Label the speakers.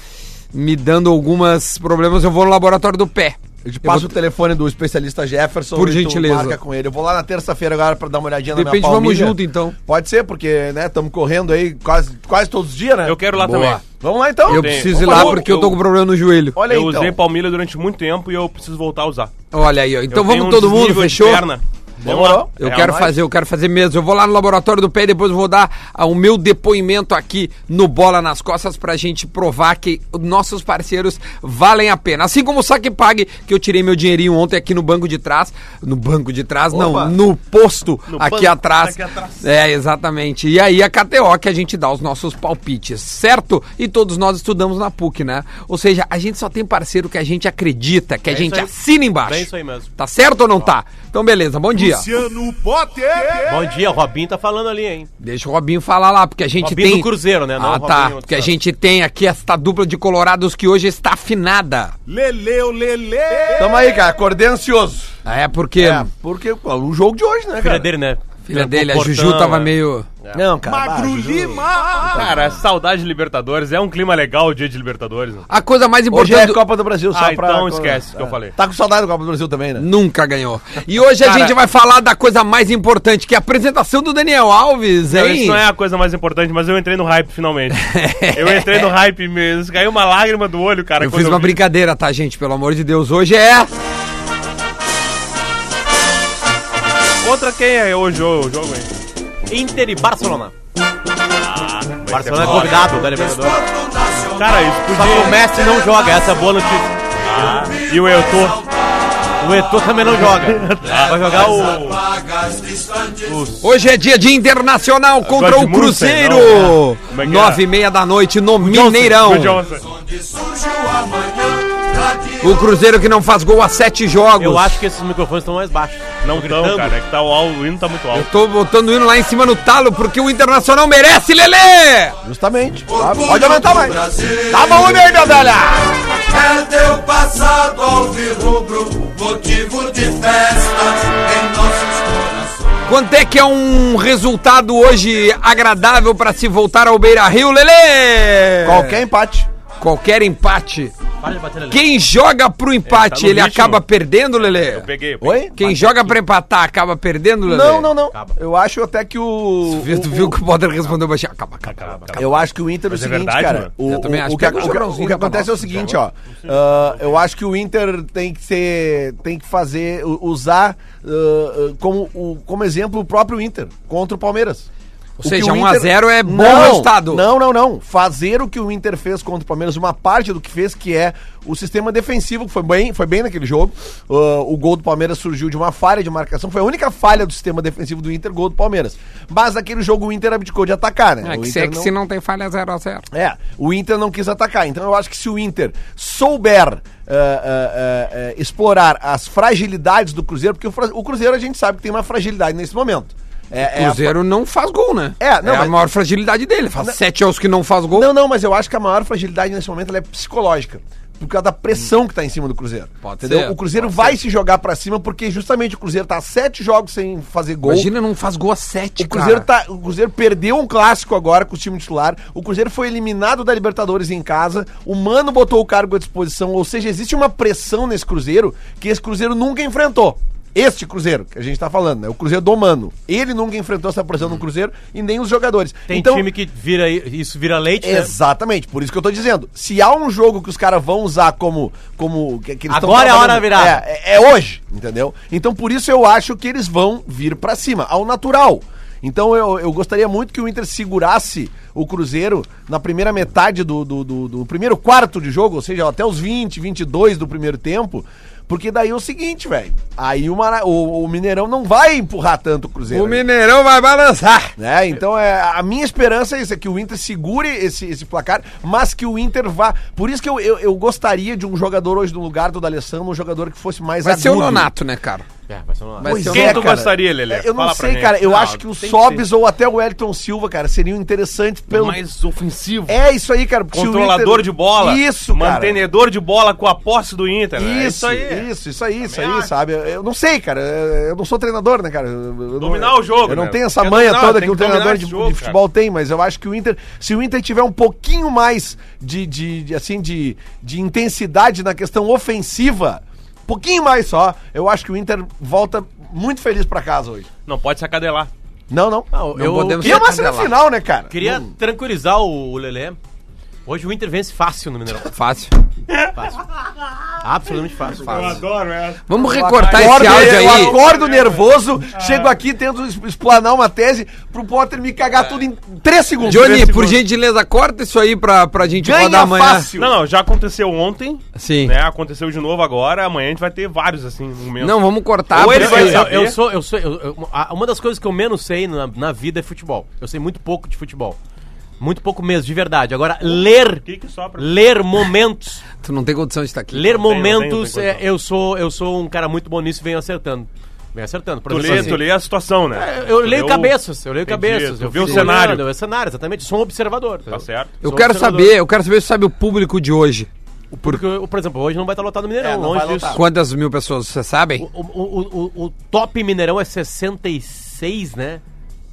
Speaker 1: me dando alguns problemas. Eu vou no Laboratório do Pé.
Speaker 2: Eu te passo o telefone do especialista Jefferson.
Speaker 1: Por
Speaker 2: e tu
Speaker 1: gentileza.
Speaker 2: Marca com ele. Eu vou lá na terça-feira agora pra dar uma olhadinha na
Speaker 1: Depende,
Speaker 2: minha
Speaker 1: vamos
Speaker 2: palmilha.
Speaker 1: junto então.
Speaker 2: Pode ser, porque, né, estamos correndo aí quase, quase todos os dias, né?
Speaker 3: Eu quero lá
Speaker 1: Boa.
Speaker 3: também.
Speaker 2: Vamos lá então.
Speaker 1: Eu
Speaker 3: Tem.
Speaker 1: preciso ir
Speaker 3: Vamos
Speaker 1: lá
Speaker 3: falar,
Speaker 1: porque eu tô
Speaker 3: eu-
Speaker 1: com problema no joelho.
Speaker 2: Olha aí,
Speaker 3: eu usei
Speaker 2: então.
Speaker 3: palmilha durante muito tempo e eu preciso voltar a usar.
Speaker 1: Olha aí, ó.
Speaker 3: Eu
Speaker 1: Então
Speaker 3: tenho
Speaker 1: vamos
Speaker 3: um
Speaker 1: todo mundo,
Speaker 3: desnível de
Speaker 1: fechou?
Speaker 3: perna. Vamos lá.
Speaker 1: Eu
Speaker 3: É,
Speaker 1: quero
Speaker 3: nós-
Speaker 1: fazer, eu quero fazer mesmo. Eu vou lá no laboratório do pé e depois eu vou dar ah, o meu depoimento aqui no Bola nas Costas pra gente provar que os nossos parceiros valem a pena. Assim como o Saque Pague, que eu tirei meu dinheirinho ontem aqui no banco de trás. No banco de trás,
Speaker 2: Opa.
Speaker 1: não, no posto aqui,
Speaker 3: banco,
Speaker 1: atrás.
Speaker 3: aqui atrás.
Speaker 1: É, exatamente. E aí a KTO que a gente dá os nossos palpites, certo? E todos nós estudamos na PUC, né? Ou seja, a gente só tem parceiro que a gente acredita, que a gente
Speaker 3: aí.
Speaker 1: assina embaixo.
Speaker 3: É isso aí mesmo.
Speaker 1: Tá certo ou não tá? Então beleza, bom dia.
Speaker 4: Luciano Potter.
Speaker 3: Bom dia, o Robinho tá falando ali, hein?
Speaker 1: Deixa o Robinho falar lá, porque a gente
Speaker 3: Robinho
Speaker 1: tem.
Speaker 3: do Cruzeiro, né? Não
Speaker 1: ah,
Speaker 3: o
Speaker 1: tá.
Speaker 3: Robinho do
Speaker 1: Porque a
Speaker 3: Santos.
Speaker 1: gente tem aqui esta dupla de colorados que hoje está afinada.
Speaker 4: Leleu, Lele.
Speaker 2: Tamo aí, cara. Acordei ansioso.
Speaker 1: Ah, É porque
Speaker 2: É, porque ó, o jogo de hoje, né,
Speaker 3: Filha
Speaker 2: cara? É.
Speaker 3: dele, né?
Speaker 1: É, filha
Speaker 3: Trancou
Speaker 1: dele,
Speaker 3: o
Speaker 1: a
Speaker 3: portão,
Speaker 1: Juju tava
Speaker 3: né?
Speaker 1: meio.
Speaker 2: Não, cara. bah,
Speaker 4: Magro
Speaker 2: Juju.
Speaker 4: Lima.
Speaker 3: Cara, saudade de Libertadores. É um clima legal o dia de Libertadores. Né?
Speaker 1: A coisa mais
Speaker 2: Hoje
Speaker 1: importante.
Speaker 2: é Copa do Brasil, só
Speaker 3: Ah,
Speaker 2: pra...
Speaker 3: então esquece o que eu falei.
Speaker 2: Tá com saudade da Copa do Brasil também, né?
Speaker 1: Nunca ganhou. E hoje a
Speaker 3: Cara-
Speaker 1: gente vai falar da coisa mais importante, que é a apresentação do Daniel Alves,
Speaker 3: Não,
Speaker 1: hein?
Speaker 3: isso não é a coisa mais importante, mas eu entrei no hype finalmente. eu entrei no hype mesmo. Caiu uma lágrima do olho, cara.
Speaker 1: Eu
Speaker 3: quando
Speaker 1: fiz uma
Speaker 3: vi.
Speaker 1: brincadeira, tá, gente? Pelo amor de Deus. Hoje é.
Speaker 3: Contra quem é hoje o jogo, hein? Inter e Barcelona.
Speaker 2: Ah,
Speaker 5: Barcelona é convidado da Libertadores.
Speaker 3: Cara, isso
Speaker 5: Só que o
Speaker 3: podia. Ah,
Speaker 5: Messi não joga, essa é a boa notícia.
Speaker 3: E o Eutor.
Speaker 5: O Eto'o também não joga. Vai jogar o...
Speaker 1: Hoje é dia de Internacional contra o
Speaker 3: Edmundson,
Speaker 1: Cruzeiro.
Speaker 3: não, né? Como é que é?
Speaker 1: Nove e meia da noite no Mineirão.
Speaker 3: O Johnson.
Speaker 1: O Cruzeiro que não faz gol há sete jogos.
Speaker 5: Eu acho que esses microfones estão mais baixos.
Speaker 3: Não tão,
Speaker 5: gritando.
Speaker 3: cara. É que tá o, al- o hino tá muito
Speaker 1: Eu
Speaker 3: alto.
Speaker 1: tô botando o hino lá em cima no talo porque o Internacional merece, Lelê!
Speaker 2: Justamente.
Speaker 1: Ah,
Speaker 2: Tá? Pode aumentar mais.
Speaker 1: Tá bom, meu Dandalha!
Speaker 6: É teu passado alvirrubro, motivo de festa em nossos corações.
Speaker 1: Quanto é que é um resultado hoje agradável pra se voltar ao Beira Rio, Lelê?
Speaker 2: Qualquer empate.
Speaker 1: Qualquer empate.
Speaker 5: Para de bater ali.
Speaker 1: Quem joga pro empate,
Speaker 3: Ele tá no
Speaker 1: ele
Speaker 3: ritmo.
Speaker 1: acaba perdendo, Lelê?
Speaker 3: Peguei. peguei.
Speaker 5: um
Speaker 2: Oi?
Speaker 1: Quem joga pra empatar, acaba perdendo, Lelê?
Speaker 2: Não, não, não. Eu acho até que o...
Speaker 1: Viu, tu
Speaker 2: o-
Speaker 1: viu que o Potter respondeu baixinho. Ah, Acaba, acaba.
Speaker 3: Acaba, acaba.
Speaker 2: Eu acho que o Inter é o
Speaker 3: Mas é
Speaker 2: seguinte,
Speaker 3: verdade,
Speaker 2: cara.
Speaker 3: mano.
Speaker 2: O,
Speaker 1: Eu também
Speaker 2: o-
Speaker 1: acho.
Speaker 2: o que,
Speaker 1: Pega um
Speaker 2: o que-
Speaker 1: jornalzinho né?
Speaker 2: o que
Speaker 1: pra nós.
Speaker 2: acontece é o seguinte, ó. ah, eu acho que o Inter tem que ser, tem que fazer, u- usar ah, ah, como, o- como exemplo o próprio Inter contra o Palmeiras. O que
Speaker 1: seja,
Speaker 2: o
Speaker 1: 1 a 0 é bom resultado.
Speaker 2: Não, não, não. Fazer o que o Inter fez contra o Palmeiras, uma parte do que fez, que é o sistema defensivo, que foi bem, foi bem naquele jogo. Ah, o gol do Palmeiras surgiu de uma falha de marcação. Foi a única falha do sistema defensivo do Inter, gol do Palmeiras. Mas naquele jogo o Inter abdicou de atacar, né?
Speaker 1: É
Speaker 2: O
Speaker 1: que, se,
Speaker 2: Inter
Speaker 1: é que se não tem falha 0x0.
Speaker 2: é, o Inter não quis atacar. Então eu acho que se o Inter souber ah, ah, ah, ah, explorar as fragilidades do Cruzeiro, porque o, fra- o Cruzeiro a gente sabe que tem uma fragilidade nesse momento. É, é a-
Speaker 1: Cruzeiro não faz gol, né?
Speaker 2: É, não,
Speaker 1: a
Speaker 2: mas-
Speaker 1: maior fragilidade dele. Faz sete jogos que não faz gol.
Speaker 2: Não, não, mas eu acho que a maior fragilidade nesse momento ela é psicológica. Por causa da pressão que tá em cima do Cruzeiro.
Speaker 1: Hum. Pode
Speaker 2: entendeu?
Speaker 1: ser,
Speaker 2: o Cruzeiro vai se jogar pra cima porque justamente o Cruzeiro tá sete jogos sem fazer gol.
Speaker 1: Imagina, não faz gol a sete,
Speaker 2: O Cruzeiro,
Speaker 1: cara.
Speaker 2: tá, o Cruzeiro perdeu um clássico agora com o time titular. O Cruzeiro foi eliminado da Libertadores em casa. O Mano botou o cargo à disposição. Ou seja, existe uma pressão nesse Cruzeiro que esse Cruzeiro nunca enfrentou. Este Cruzeiro que a gente tá falando, né? O Cruzeiro do Mano. Ele nunca enfrentou essa pressão no Cruzeiro e nem os jogadores. Então,
Speaker 5: Tem time que vira i- isso vira leite, né?
Speaker 2: Exatamente, por isso que eu tô dizendo. Se há um jogo que os caras vão usar como. como que, que eles tão
Speaker 5: Agora é a hora
Speaker 2: trabalhando-
Speaker 5: da virada.
Speaker 2: É, é- é hoje, entendeu? Então por isso eu acho que eles vão vir pra cima, ao natural. Então eu, eu gostaria muito que o Inter segurasse o Cruzeiro na primeira metade do, do, do- do primeiro quarto de jogo, ou seja, até os 20, 22 do primeiro tempo, Porque daí é o seguinte, velho. Aí o, Mara- o- o Mineirão não vai empurrar tanto o Cruzeiro.
Speaker 1: O Mineirão vai balançar.
Speaker 2: né? Então é, a minha esperança é isso, é que o Inter segure esse, esse placar, mas que o Inter vá. Por isso que eu, eu, eu gostaria de um jogador hoje no lugar do D'Alessandro, um jogador que fosse mais
Speaker 1: Vai ser o
Speaker 2: agudo.
Speaker 1: Nonato, né, cara?
Speaker 5: É, vai ser um-
Speaker 1: Vai
Speaker 2: Pois
Speaker 1: ser o
Speaker 2: é,
Speaker 3: Quem
Speaker 1: Nonato.
Speaker 3: tu
Speaker 2: cara.
Speaker 3: gostaria, Lelê?
Speaker 2: É, Eu não
Speaker 3: Fala pra
Speaker 2: sei,
Speaker 3: gente.
Speaker 2: cara. Eu
Speaker 3: Não,
Speaker 2: acho que o
Speaker 5: tem que
Speaker 2: Sobis ou até o Wellington Silva, cara, seriam interessantes pelo.
Speaker 5: Mais ofensivo.
Speaker 2: É isso aí, cara. porque se o
Speaker 3: Controlador
Speaker 2: Inter-
Speaker 3: de bola.
Speaker 2: Isso, cara.
Speaker 3: Mantenedor de bola com a posse do Inter. né? É
Speaker 2: Isso, isso, isso aí, isso aí, sabe? Eu- Eu não sei, cara. Eu eu não sou treinador, né, cara? Eu- eu não-
Speaker 3: Dominar o jogo,
Speaker 2: Eu não
Speaker 3: né?
Speaker 2: tenho essa
Speaker 3: Quer
Speaker 2: manha
Speaker 3: dominar,
Speaker 2: toda
Speaker 3: tem
Speaker 2: que um
Speaker 3: que dominar
Speaker 2: treinador de,
Speaker 3: esse jogo,
Speaker 2: de futebol tem, mas eu acho que o Inter, se o Inter tiver um pouquinho mais de, de, de, assim, de, de intensidade na questão ofensiva, um pouquinho mais só, eu acho que o Inter volta muito feliz pra casa hoje.
Speaker 3: Não pode se acadelar.
Speaker 2: Não, não.
Speaker 1: Não podemos-
Speaker 2: E é uma semifinal, né, cara?
Speaker 5: Queria tranquilizar o, o Lelê. Hoje o Inter vence fácil no Mineirão.
Speaker 1: Fácil.
Speaker 5: Absolutamente fácil.
Speaker 3: adoro essa.
Speaker 1: Vamos
Speaker 2: Eu
Speaker 1: recortar
Speaker 2: acordo-
Speaker 1: esse áudio
Speaker 2: eu
Speaker 1: aí.
Speaker 2: acordo nervoso, chego aqui, tento es- explanar uma tese pro Potter me
Speaker 5: É.
Speaker 2: cagar tudo em 3 segundos.
Speaker 1: Johnny,
Speaker 2: Três
Speaker 1: por
Speaker 2: segundos.
Speaker 1: gentileza, corta isso aí pra, pra gente rodar
Speaker 2: ganha
Speaker 1: amanhã.
Speaker 2: fácil.
Speaker 3: Não, não, já aconteceu ontem,
Speaker 1: Sim.
Speaker 3: né? Aconteceu de novo agora, amanhã a gente vai ter vários, assim, momentos.
Speaker 1: Não, vamos cortar.
Speaker 3: Ou ele
Speaker 1: porque-
Speaker 3: vai
Speaker 5: Eu,
Speaker 3: saber.
Speaker 5: eu sou, eu sou. eu- eu- a- uma das coisas que eu menos sei na, na vida é futebol. Eu sei muito pouco de futebol. Muito pouco mesmo, de verdade. Agora, ler.
Speaker 3: que que sopra?
Speaker 5: Ler momentos.
Speaker 1: Tu não tem condição de estar aqui.
Speaker 5: Ler
Speaker 3: Não tem, não tem, não tem
Speaker 5: momentos,
Speaker 3: condição.
Speaker 5: é, eu sou eu sou um cara muito bom nisso e venho acertando. Venho acertando. Por
Speaker 3: Tu
Speaker 5: exemplo,
Speaker 3: lê,
Speaker 5: assim,
Speaker 3: tu lê a situação, né?
Speaker 5: Eu, eu
Speaker 3: Tu lê
Speaker 5: leio
Speaker 3: o-
Speaker 5: cabeças, eu leio
Speaker 3: Entendi,
Speaker 5: cabeças.
Speaker 3: tu
Speaker 5: eu
Speaker 3: vê o
Speaker 5: fico
Speaker 3: cenário.
Speaker 5: olhando, é cenário, exatamente. Sou um observador.
Speaker 3: Tá certo.
Speaker 1: Eu
Speaker 5: Sou um
Speaker 1: quero
Speaker 5: observador.
Speaker 1: saber, eu quero saber se sabe o público de hoje.
Speaker 5: Porque, eu- por exemplo, hoje não vai estar lotado no Mineirão,
Speaker 2: É, não
Speaker 5: longe
Speaker 2: vai
Speaker 5: disso.
Speaker 2: lotar.
Speaker 1: Quantas mil pessoas, vocês sabem?
Speaker 5: O, o- o- o- o top Mineirão é 66, né?